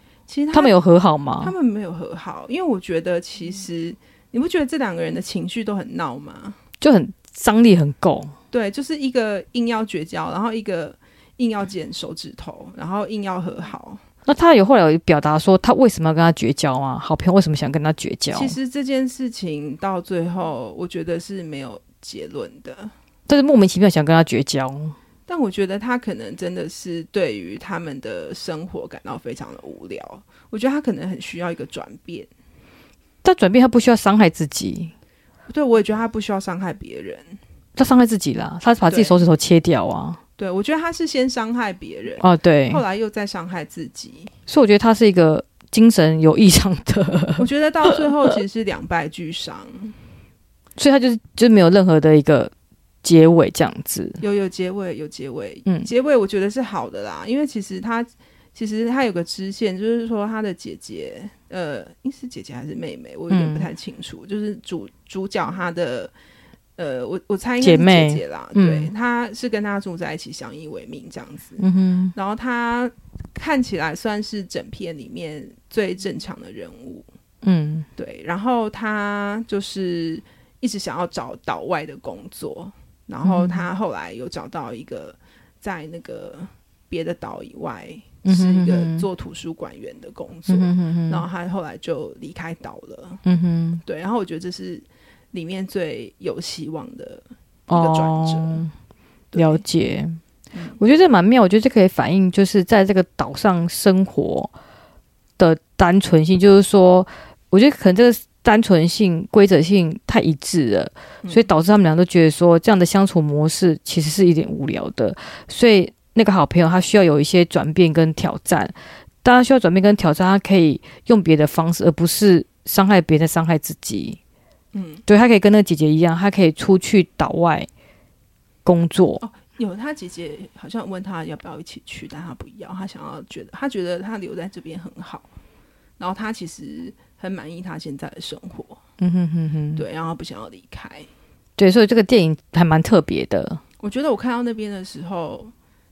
其实他们有有和好吗？他们没有和好，因为我觉得其实你不觉得这两个人的情绪都很闹吗？就很张力很够。对，就是一个硬要绝交，然后一个硬要剪手指头，然后硬要和好。那他有后来有表达说他为什么要跟他绝交啊？好朋友为什么想跟他绝交？其实这件事情到最后，我觉得是没有结论的。但是莫名其妙想跟他绝交，但我觉得他可能真的是对于他们的生活感到非常的无聊。我觉得他可能很需要一个转变。但转变他不需要伤害自己，对，我也觉得他不需要伤害别人。他伤害自己啦，他把自己对手指头切掉啊，对我觉得他是先伤害别人，哦对后，来又再伤害自己。所以我觉得他是一个精神有异常的， 我觉得到最后其实是两败俱伤。所以他就是就是没有任何的一个结尾这样子。有有结尾，有结尾，嗯结尾我觉得是好的啦，因为其实他其实他有个支线，就是说他的姐姐，呃，诶是姐姐还是妹妹，我有点嗯不太清楚，就是主主角他的。呃，我我猜应该是姐妹姐姐啦，嗯对，她是跟他住在一起，相依为命这样子。嗯哼，然后她看起来算是整片里面最正常的人物，嗯，对，然后他就是一直想要找岛外的工作，然后嗯他后来有找到一个在那个别的岛以外嗯是哼一嗯个哼做图书馆员的工作，嗯哼哼，然后他后来就离开岛了。嗯哼，对，然后我觉得这是里面最有希望的一个转折。哦，对了解嗯。我觉得这蛮妙，我觉得这可以反映就是在这个岛上生活的单纯性，就是说，我觉得可能这个单纯性、规则性太一致了，嗯所以导致他们俩都觉得说这样的相处模式其实是一点无聊的，所以那个好朋友他需要有一些转变跟挑战，当然需要转变跟挑战，他可以用别的方式，而不是伤害别人、伤害自己。嗯，对他可以跟那个姐姐一样，他可以出去岛外工作。有他姐姐好像问他要不要一起去，但他不要，他想要觉得他觉得他留在这边很好，然后他其实很满意他现在的生活。嗯哼哼哼，对，然后不想要离开。对，所以这个电影还蛮特别的。我觉得我看到那边的时候，